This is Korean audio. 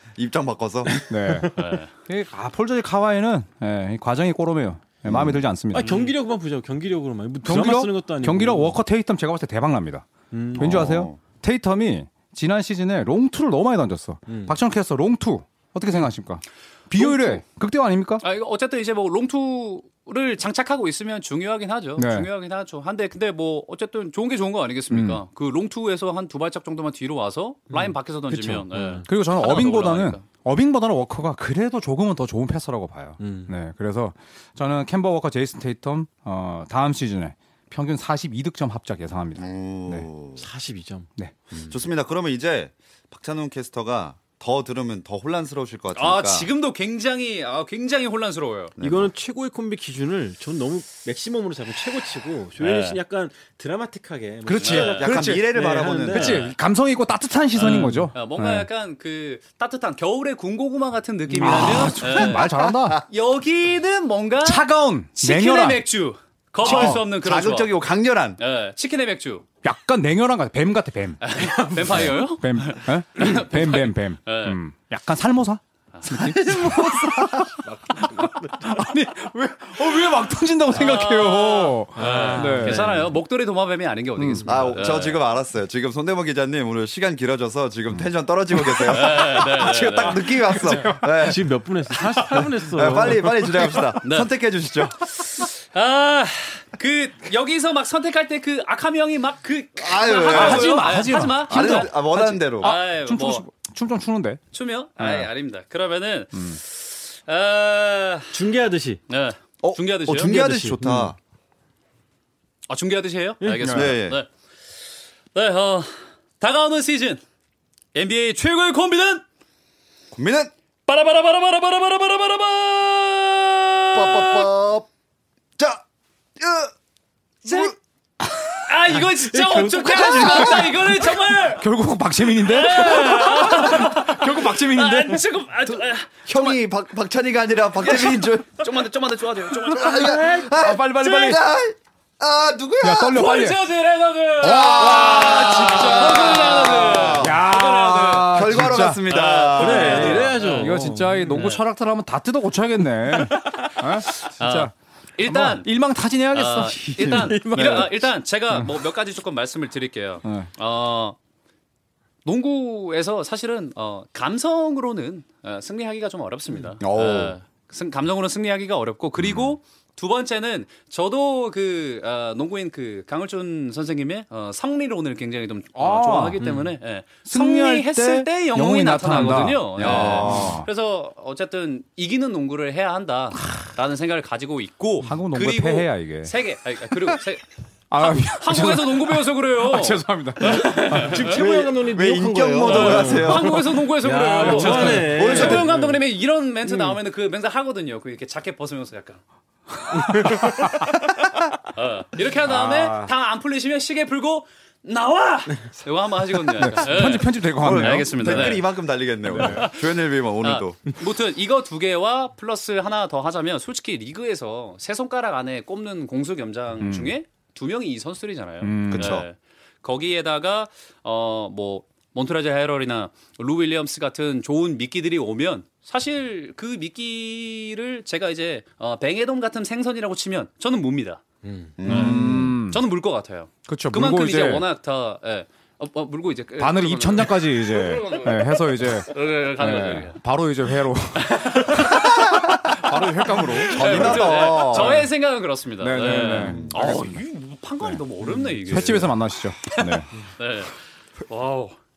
입장 바꿔서 네. 네. 이- 아 폴저지 카와이는 네, 이 과정이 꼬로매요. 네, 마음에 들지 않습니다. 아 경기력만 보자고 경기력으로만 뭐 드라마 쓰는 것도 경기력, 아니고 경기력 워커 테이텀 제가 봤을 때 대박 납니다. 음. 왠지 어. 아세요? 테이텀이 지난 시즌에 롱투를 너무 많이 던졌어. 박찬호 캐스터 롱투 어떻게 생각하십니까? 비효율의 극대화 아닙니까? 아 이거 어쨌든 이제 뭐 롱투를 장착하고 있으면 중요하긴 하죠. 네. 중요하긴 하죠. 한데 근데 뭐 어쨌든 좋은 게 좋은 거 아니겠습니까? 음. 그 롱투에서 한 두 발짝 정도만 뒤로 와서 라인 밖에서 던지면 그쵸. 예. 음. 그리고 저는 하나가 어빙보다는 올라가니까. 어빙보다는 워커가 그래도 조금은 더 좋은 패서라고 봐요. 음. 네, 그래서 저는 캔버 워커, 제이슨 테이텀 어, 다음 시즌에 평균 42득점 합작 예상합니다. 오. 42점. 좋습니다. 그러면 이제 박찬훈 캐스터가 더 들으면 더 혼란스러우실 것 그러니까. 같으니까. 아 지금도 굉장히 아 굉장히 혼란스러워요. 이거는 최고의 콤비 기준을 전 너무 맥시멈으로 잡고 최고치고 조현일 씨는 약간 드라마틱하게 뭐 그렇지. 시야가 약간 그렇지. 미래를 네, 바라보는. 하는데. 그렇지 감성 있고 따뜻한 시선인 거죠. 아, 뭔가 네. 약간 그 따뜻한 겨울의 군고구마 같은 아, 느낌이라면 좋다. 말 잘한다. 예. 여기는 뭔가 차가운 치킨의 냉혈한 맥주 거부할 수 없는 그런 조합. 자극적이고 강렬한. 예, 치킨의 맥주 약간 냉혈한 같아. 뱀 같아 뱀. 뱀파이어요? 뱀, 어? 뱀, 뱀, 뱀. 네. 음, 약간 살모사? 살모사. 아니 왜 어 왜 막 던진다고 생각해요? 네. 괜찮아요. 목도리 도마뱀이 아닌 게 어디겠습니까? 아, 저 지금 알았어요. 지금 손대범 기자님 오늘 시간 길어져서 지금 텐션 떨어지고 계세요. 음. 네, 지금 딱 느낌이 왔어. 네. 지금 몇 분 했어? 48분 했어. 네, 빨리 빨리 진행합시다. 네. 선택해 주시죠. 아, 그 여기서 막 선택할 때 그 아카미 형이 막 그 아유, 하지 아유. 마, 하지 마, 하지 마. 아니, 힘들어. 아, 원하는 대로. 아유, 춤추고 뭐, 싶어. 춤좀 추는데. 추며? 아, 아닙니다. 그러면은 아, 중계하듯이. 네. 어, 중계하듯이요? 어, 중계하듯이 음. 좋다. 아, 중계하듯이 해요? 알겠습니다. 예, 예. 네. 네, 어, 다가오는 시즌 NBA 최고의 콤비는 고민은 빠라바라바라바라바라바라바라바. 빠빠빠. 자. 으. 물- 아, 이거 진짜 엄청 대단한 거다. 이거는 정말 결국 박재민인데? 결국 박재민인데? 아, 지금 아, 아, 형이 박 박찬이가 아니라 박재민인 줄. 좀만 더 좀만 더 좋아져요. 좀만 더. 아, 빨리, 빨리, 빨리. 아, 아, 누구야? 야, 떨려, 빨리. 폴저드 레너드. 아, 진짜. 야, 결과로 진짜. 아, 갔습니다. 그래, 이래야죠. 이거 진짜 이 농구 철학들 하면 다 뜯어 고쳐야겠네. 어? 진짜. 일단 일망타진해야겠어. 아, 일단 이런- 아, 일단 제가 뭐 몇 가지 조금 말씀을 드릴게요. 네. 어 농구에서 사실은 어 감성으로는 어, 승리하기가 좀 어렵습니다. 음. 오. 어, 승- 감성으로는 승리하기가 어렵고 그리고 두 번째는 저도 그 아, 농구인 그 강을준 선생님의 어, 성리론을 굉장히 좀 어, 아, 좋아하기 때문에 예. 승리할 때 성리했을 때 영웅이, 영웅이 나타나거든요. 나타난다. 야. 예. 그래서 어쨌든 이기는 농구를 해야 한다라는 생각을 가지고 있고 한국 농구 그리고 패해야 이게. 세계 아니, 그러니까 그리고 세, 아, 미안. 한국에서 농구 배워서 그래요. 아, 죄송합니다. 지금 최고의 감독님 왜 미혹한 인격 거예요. 모독을 하세요? 어, 한국에서 농구해서 야, 그래요. 그렇죠. 아, 괜찮네. 오늘 최태형 감독님이 이런 멘트 음. 나오면 그 멘트 하거든요. 그 이렇게 자켓 벗으면서 약간. 어, 이렇게 한 다음에 아. 당 안 풀리시면 시계 풀고 나와. 이거 한번 하시거든요. 예. 네. 편집 편집 될것 같네요. 알겠습니다. 댓글이 네. 이만큼 달리겠네요. 오늘. 조현일 비만 오늘도. 아, 무튼 이거 두 개와 플러스 하나 더 하자면 솔직히 리그에서 세 손가락 안에 꼽는 공수 겸장 중에 두 명이 이 선수들이잖아요. 음. 그쵸. 거기에다가 어뭐 몬트라제 헤럴이나 루 윌리엄스 같은 좋은 미끼들이 오면 사실 그 미끼를 제가 이제 어, 뱅에돔 같은 생선이라고 치면 저는 뭡니다. 음. 저는 물 것 같아요. 그렇죠. 그만큼 물고 이제, 이제 워낙 다 예. 어, 어, 물고 이제 바늘 이 입천장까지 이제 네, 해서 이제 가는 네, 거죠. 바로 이제 회로 바로 횟감으로 아, 네, 민하다. 그렇죠. 네. 저의 생각은 그렇습니다. 네, 네, 네. 아, 이 판관이 너무 어렵네 이게. 횟집에서 만나시죠. 네. 네. 와우.